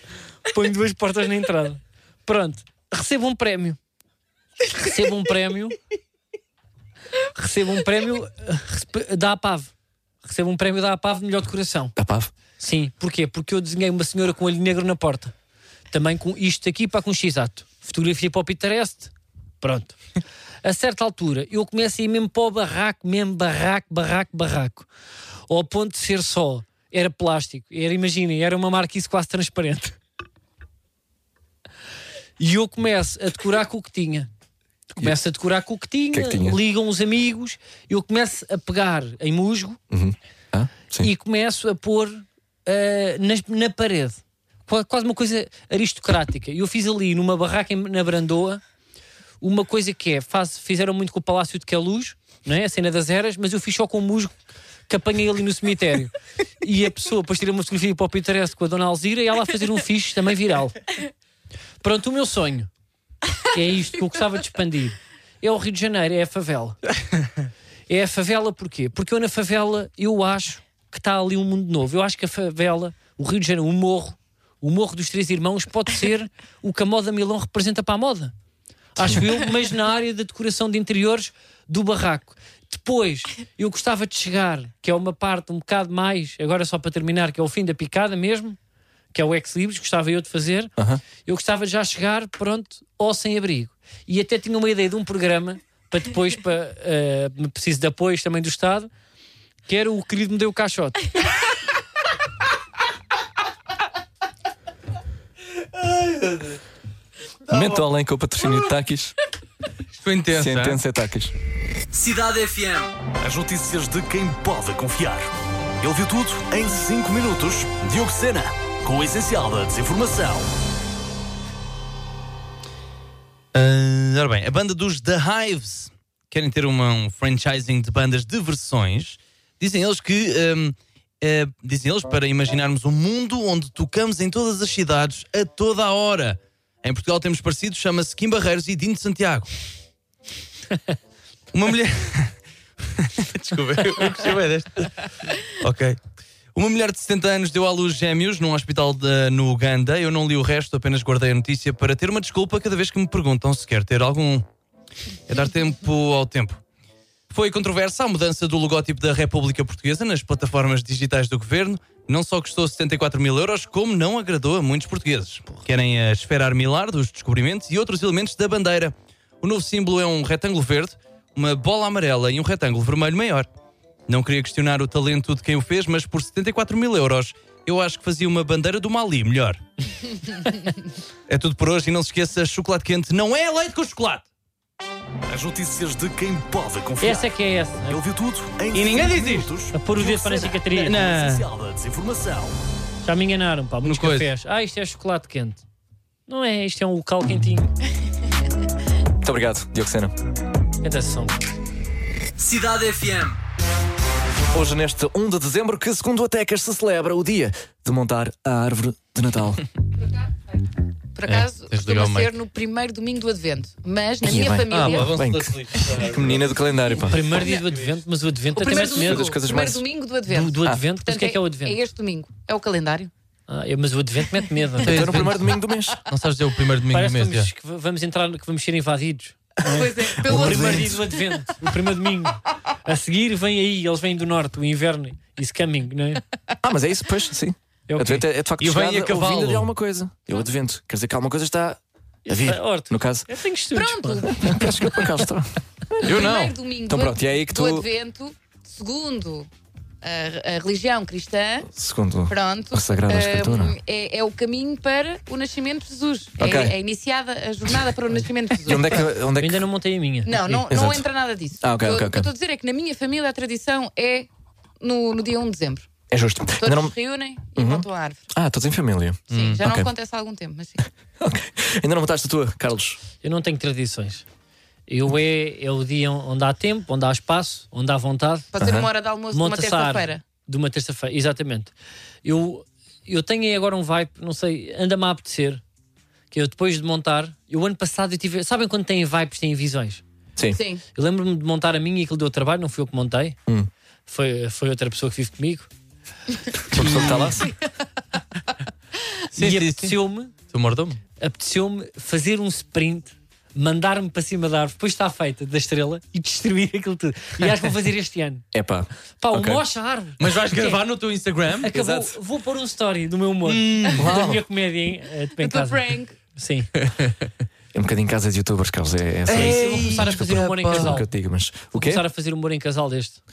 Ponho duas portas na entrada. Pronto, recebo um prémio. Recebo um prémio. Recebo um prémio eh, respe- da APAV. Recebo um prémio da APAV de melhor decoração. Tá pavo? Sim, porquê? Porque eu desenhei uma senhora com olho negro na porta. Também com isto aqui para com x-ato. Fotografia para o Pinterest. Pronto. A certa altura, eu começo a ir mesmo para o barraco, mesmo barraco, barraco, barraco. Ao ponto de ser só. Era plástico. Era, imaginem, era uma marquise quase transparente. E eu começo a decorar com o que tinha. Começo a decorar com o que tinha, que é que tinha? ligam os amigos, eu começo a pegar em musgo, Ah, sim. e começo a pôr ah, nas- na parede. Qua- Quase uma coisa aristocrática. E Eu fiz ali, numa barraca em- na Brandoa, uma coisa que é: faz- fizeram muito com o Palácio de Queluz, não é? a cena das eras, mas eu fiz só com o musgo que apanhei ali no cemitério. E a pessoa depois tirou uma fotografia para o Pinterest com a Dona Alzira e ela a fazer um fixe também viral. Pronto, o meu sonho é isto que eu gostava de expandir. É o Rio de Janeiro, é a favela. É a favela porquê? Porque eu na favela eu acho que está ali um mundo novo. Eu acho que a favela, o Rio de Janeiro, o morro, o Morro dos Três Irmãos pode ser o que a moda Milão representa para a moda. Acho eu, mas na área da decoração de interiores do barraco. Depois, eu gostava de chegar, que é uma parte um bocado mais, agora só para terminar, que é o fim da picada mesmo, que é o ex-libris, gostava eu de fazer. Aham. Eu gostava de já chegar, pronto, ou sem abrigo. E até tinha uma ideia de um programa, para depois, para, eh, preciso de apoios também do Estado, que era o querido me deu o caixote. Momento além com o patrocínio de Takis. Isto foi intenso. hein? Sentença é Takis. Cidade FM. As notícias de quem pode confiar. Ele viu tudo em 5 minutos. Diogo Sena, com o essencial da desinformação. Ah, ora bem, a banda dos The Hives querem ter uma- um franchising de bandas de versões. Dizem eles que. ahm, eh, dizem eles para imaginarmos um mundo onde tocamos em todas as cidades a toda a hora. Em Portugal temos parecidos, chama-se Kim Barreiros e Dino de Santiago. Uma mulher. Desculpa, eu eu gostei bem desta. Ok. Uma mulher de 70 anos deu à luz gêmeos num hospital de- no Uganda. Eu não li o resto, apenas guardei a notícia para ter uma desculpa cada vez que me perguntam se quer ter algum. É dar tempo ao tempo. Foi controversa a mudança do logótipo da República Portuguesa nas plataformas digitais do governo. Não só custou 74 mil euros, como não agradou a muitos portugueses. Querem a esfera armilar dos descobrimentos e outros elementos da bandeira. O novo símbolo é um retângulo verde, uma bola amarela e um retângulo vermelho maior. Não queria questionar o talento de quem o fez, mas por 74 mil euros eu acho que fazia uma bandeira do Mali melhor. é tudo por hoje e não se esqueça: chocolate quente não é leite com chocolate! As notícias de quem pode confiar. Essa é que é essa. Ele viu tudo em E ninguém cinco diz isto. minutos. A pôr o dedo Diogo para a Sena, cicatriz. com o Não. essencial da desinformação. Já me enganaram, pá, muitos No coisa. cafés. Ah, isto é chocolate quente. Não é, isto é um local quentinho. Muito obrigado, Diogo Sena. Canta sessão. Cidade FM. Hoje, neste 1 de dezembro, que segundo a Tecas se celebra o dia de montar a árvore de Natal. Por acaso, É, tens de ligar costuma o mic. ser no primeiro domingo do Advento. Mas na Ia minha bem. família. Ah, Ah, é Bem, Então, que- que menina do calendário, pá. Primeiro dia do advento, mas o advento o até primeiro mete domingo, medo. das coisas primeiro mais- domingo do Advento. Do, do advento, mas Portanto, o que é que é o advento? É este domingo. É o calendário. Ah, é, mas o advento mete medo. Então, no primeiro domingo um do mês. Não sabes dizer o primeiro domingo do Parece que mês, é? já. vamos, que v- vamos entrar, que vamos ser invadidos. Pois é, pelo O outro. primeiro dia do advento, o primeiro domingo. A seguir vem aí, eles vêm do norte, o inverno. Isso coming, não é? Ah, mas é isso, pois, sim. É o quê? Advento é, é de facto E vem chegada a ou cavalo. vinda de alguma coisa. Eu advento. Quer dizer que alguma coisa está a é vir. Ah, Horto, No caso, eu tenho estudos. Pronto, pá. acho que é eu por acaso estou. Eu não. primeiro domingo Então do- pronto, e é aí que do tu- Advento, segundo a, a religião cristã, Segundo. pronto, A Sagrada hum, Escritura. é, é o caminho para o nascimento de Jesus. É- Ok. É, iniciada a jornada para o nascimento de E Jesus. onde é que. Onde é Eu ainda que... não montei a minha. Não, não, não Exato. entra nada disso. Ah, ok, Eu- ok, ok. O que eu estou a dizer é que na minha família a tradição é no, no dia 1 de dezembro. É justo. Todos Ainda se não... reúnem e montam a árvore. Ah, todos em família. Hum. Sim, já ok. não acontece há algum tempo, mas sim. Ok. Ainda não votaste a tua, Carlos. Eu não tenho tradições. Eu é, é o dia onde há tempo, onde há espaço, onde há vontade. Pode ser uma hora de almoço de uma Monta-se a árvore. terça-feira. De uma terça-feira, exatamente. Eu, eu tenho aí agora um vibe, não sei, anda-me a apetecer, que eu depois de montar, eu ano passado eu tive. Sabem quando têm vibes, têm visões? Sim. Sim. Eu lembro-me de montar a minha e aquilo deu trabalho, não fui eu que montei, Hum. foi, foi outra pessoa que vive comigo. Uma pessoa que está lá. Sim, e sim, sim. apeteceu-me Tu mordou-me? apeteceu-me fazer um sprint, mandar-me para cima da árvore, depois está feita da estrela e destruir aquilo tudo. E acho que vou fazer este ano. É pá. Pá, um Ok. o mocha à árvore. Mas vais O quê? gravar no teu Instagram? Acabou, Exato. Hum. vou pôr um story do meu humor, da minha comédia, hein? Eh, de bem Do casa. prank. Sim, É um bocadinho casa de youtubers, Carlos. É, é só Ei, isso. eu vou começar a fazer humor em Desculpa casal. o que eu te digo, mas. O Vou quê? começar a fazer humor em casal deste.